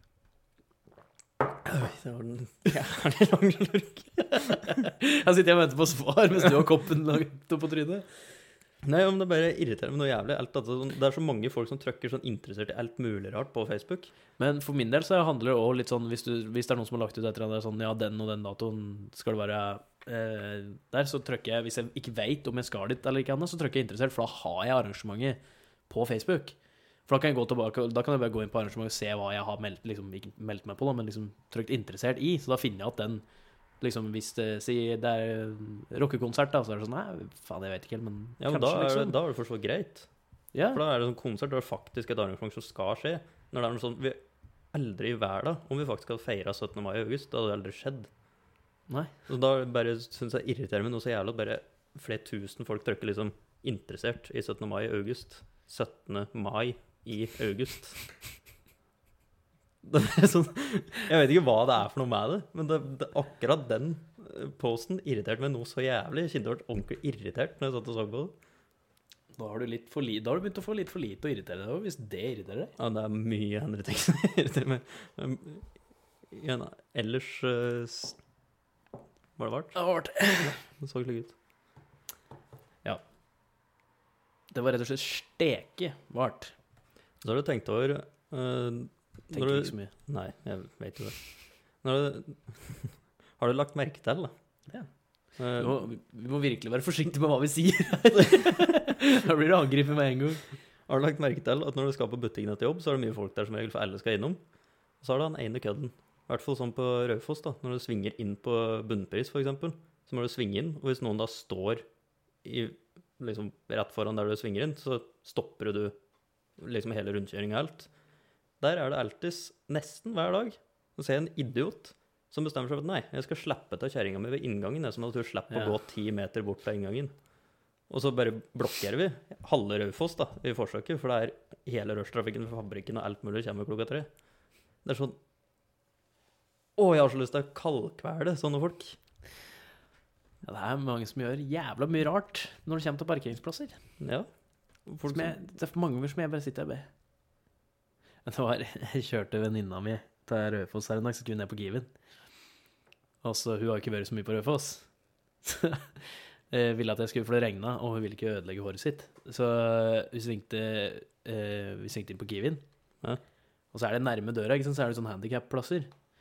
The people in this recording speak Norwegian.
betyr. Oi, det var den jævlig lange lurken. Jeg sitter og venter på svar mens du har koppen langt opp på trynet. Nei, men det bare irriterer meg noe jævlig. Alt, dette sånn- det er så mange folk som trykker sånn interessert i alt mulig rart på Facebook. Men for min del så handler det også litt sånn hvis, du, hvis det er noen som har lagt ut et eller annet sånn Ja, den og den datoen skal det være eh, der, så trykker jeg Hvis jeg ikke veit om jeg skal dit eller ikke annet, så trykker jeg interessert, for da har jeg arrangementet på Facebook. For da kan jeg gå tilbake, da kan jeg bare gå inn på arrangementet og se hva jeg har meldt, liksom, ikke meldt meg på, da, men liksom trykt interessert i. Så da finner jeg at den liksom, Hvis det, si, det er rockekonsert, da, så er det sånn Nei, faen, jeg vet ikke helt, men Ja, men da er, liksom- det, da er det for så vidt greit. Ja. For da er det sånn konsert, det er faktisk et arrangement som skal skje. Når det er noe sånn vi Aldri i verden, om vi faktisk hadde feira 17. mai i august, det hadde aldri skjedd. Nei. Så da bare syns jeg irriterer meg noe så jævlig at bare flere tusen folk trykker liksom 'interessert i 17. mai i august'. 17. mai i august. Det er sånn, jeg vet ikke hva det er for noe med det, men det, det, akkurat den eh, posten irriterte meg noe så jævlig. Jeg kjente jeg ble ordentlig irritert når jeg satt og så på det. Da har, du litt for li da har du begynt å få litt for lite å irritere deg over, hvis det irriterer deg. Ja, det er mye andre ting som irriterer meg. Um, ja, nei, ellers eh, s- Var det vart? Det var, Det så slik ut. det var rett og slett steke vart. Så har du tenkt over eh, når Tenker du, ikke så mye. Nei, jeg vet jo det. Når du, har du lagt merke til, da? Ja. Eh, Vi må, vi må virkelig være forsiktige med hva vi sier her. da blir det angrepet med en gang. Har du lagt merke til at når du skal på butikken etter jobb, så er det mye folk der som regel, for alle skal innom. Og så er det han ene kødden. I hvert fall sånn på Raufoss, da. Når du svinger inn på bunnpris, for eksempel, så må du svinge inn. Og hvis noen da står i, liksom, rett foran der du svinger inn, så stopper du liksom hele rundkjøringa og alt. Der er det alltid, nesten hver dag, å se en idiot som bestemmer seg for at nei, jeg skal slippe til kjerringa mi ved inngangen, jeg, som at hun slipper Ja. å gå ti meter bort fra inngangen. Og så bare blokkerer vi halve Raufoss da, i forsøket, for det er hele rushtrafikken fra fabrikken og alt mulig kommer klokka tre. Det er sånn Å, jeg har så lyst til å kaldkvele sånne folk. Ja, det er mange som gjør jævla mye rart når det kommer til parkeringsplasser. Ja. Folk Som jeg, det er for mange ganger som jeg bare sitter og ber. Det var, jeg kjørte venninna mi til Raufoss her en dag, så skulle hun ned på Kiwien. Og så, hun har jo ikke vært så mye på Raufoss. Så eh, ville at jeg skulle, for det regna, og hun ville ikke ødelegge håret sitt. Så hun svingte, eh, vi svingte inn på Kiwien. Ja. Og så er det nærme døra, ikke sant? så er det sånn handikapplasser.